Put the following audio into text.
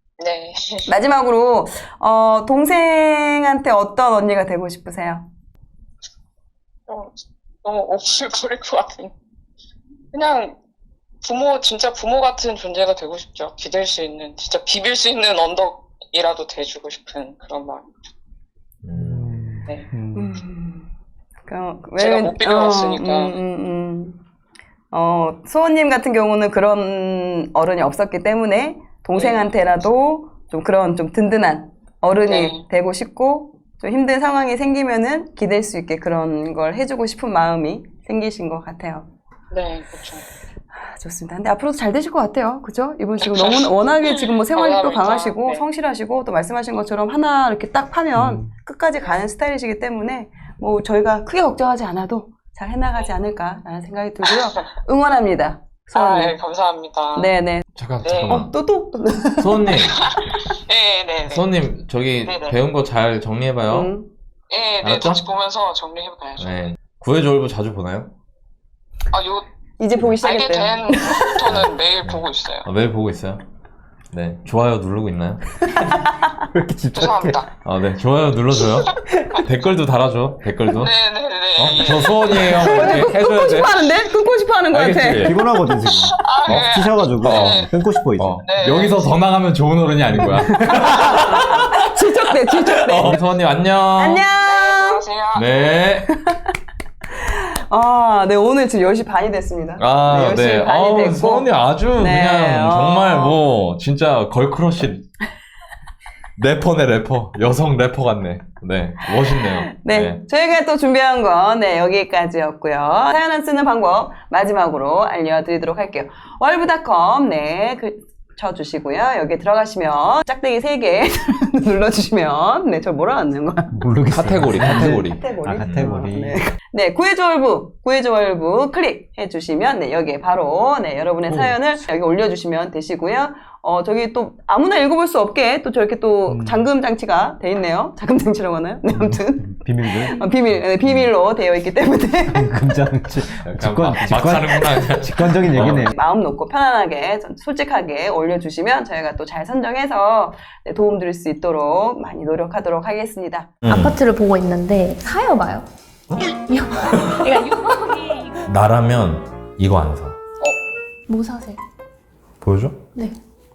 네. 마지막으로, 어, 동생한테 어떤 언니가 되고 싶으세요? 좀 너무 없을 버릴 것 같은. 그냥 부모, 진짜 부모 같은 존재가 되고 싶죠. 기댈 수 있는, 진짜 비빌 수 있는 언덕이라도 돼주고 싶은 그런 마음. 음, 네. 음. 그, 제가 왜냐면- 못 비벼왔으니까. 어, 음, 음, 음. 어, 수호님 같은 경우는 그런 어른이 없었기 때문에 동생한테라도 좀 그런 좀 든든한 어른이 네. 되고 싶고 좀 힘든 상황이 생기면은 기댈 수 있게 그런 걸 해주고 싶은 마음이 생기신 것 같아요. 네, 그렇죠. 아, 좋습니다. 근데 앞으로도 잘 되실 것 같아요. 그죠? 이분 지금 너무 워낙에 지금 뭐 생활도 감사합니다. 강하시고 네. 성실하시고 또 말씀하신 것처럼 하나 이렇게 딱 파면 음. 끝까지 가는 스타일이시기 때문에 뭐 저희가 크게 걱정하지 않아도 잘 해나가지 않을까라는 생각이 들고요. 응원합니다. 아. 네, 감사합니다. 네네. 잠깐, 네. 잠깐만. 어, 또, 또. 소원님, 네, 네, 네. 소원님, 저기 네네. 배운 거 잘 정리해봐요. 음. 네, 네, 알았죠? 다시 보면서 정리해봐야죠. 네. 구해줘올부 자주 보나요? 아, 요, 이제 보기 알게 시작했대요. 된 후부터는 매일 보고 있어요. 아, 매일 보고 있어요? 네. 좋아요 누르고 있나요? 왜 이렇게 집착해? 죄송합니다. 아, 네. 좋아요 눌러줘요. 댓글도 달아줘. 댓글도. 네, 네, 네. 어? 예. 저 소원이에요. 이렇게 해줘야 끊고 돼. 싶어 하는데? 끊고 싶어 하는 것 같아. 알겠지? 피곤하거든 지금. 아, 어, 네. 치셔가지고 어. 끊고 싶어 이제. 어, 네. 여기서 더 나가면 좋은 어른이 아닌 거야. 질척대, 질척대. 어, 소원님 안녕. 안녕! 네, 수고하세요. 네. 아, 네, 오늘 지금 10시 반이 됐습니다. 아, 네, 10시 네. 반이 아우, 됐고. 서원이 아주 네, 그냥 어. 정말 뭐 진짜 걸크러쉬 래퍼네 래퍼 여성 래퍼 같네. 네, 멋있네요. 네, 저희가 또 준비한 건 네, 여기까지였고요. 사연을 쓰는 방법 마지막으로 알려드리도록 할게요. 월브닷컴 네, 그, 쳐주시고요. 여기 들어가시면 짝대기 3개 눌러주시면 네, 저 뭐라 하는 거야? 모르겠어요. 카테고리, 카테고리. 카테고리. 아, 카테고리. 네. 네, 구해줘 월부, 구해줘 월부 클릭해 주시면 네, 여기에 바로 네, 여러분의 오. 사연을 여기 올려주시면 되시고요. 어, 저기 또 아무나 읽어볼 수 없게 또 저렇게 또 음. 잠금 장치가 돼 있네요. 잠금 장치라고 하나요? 네, 아무튼 비밀들. 어, 비밀, 네, 비밀로 되어 있기 때문에 금장치. 하는구나. 그냥. 직관적인 얘기네요. 마음 놓고 편안하게 전- 솔직하게 올려주시면 저희가 또 잘 선정해서 네, 도움 드릴 수 있도록 많이 노력하도록 하겠습니다. 음. 아파트를 보고 있는데 사요 봐요. 유목이 나라면 이거 안 사. 뭐 사세요? 보여줘? 네.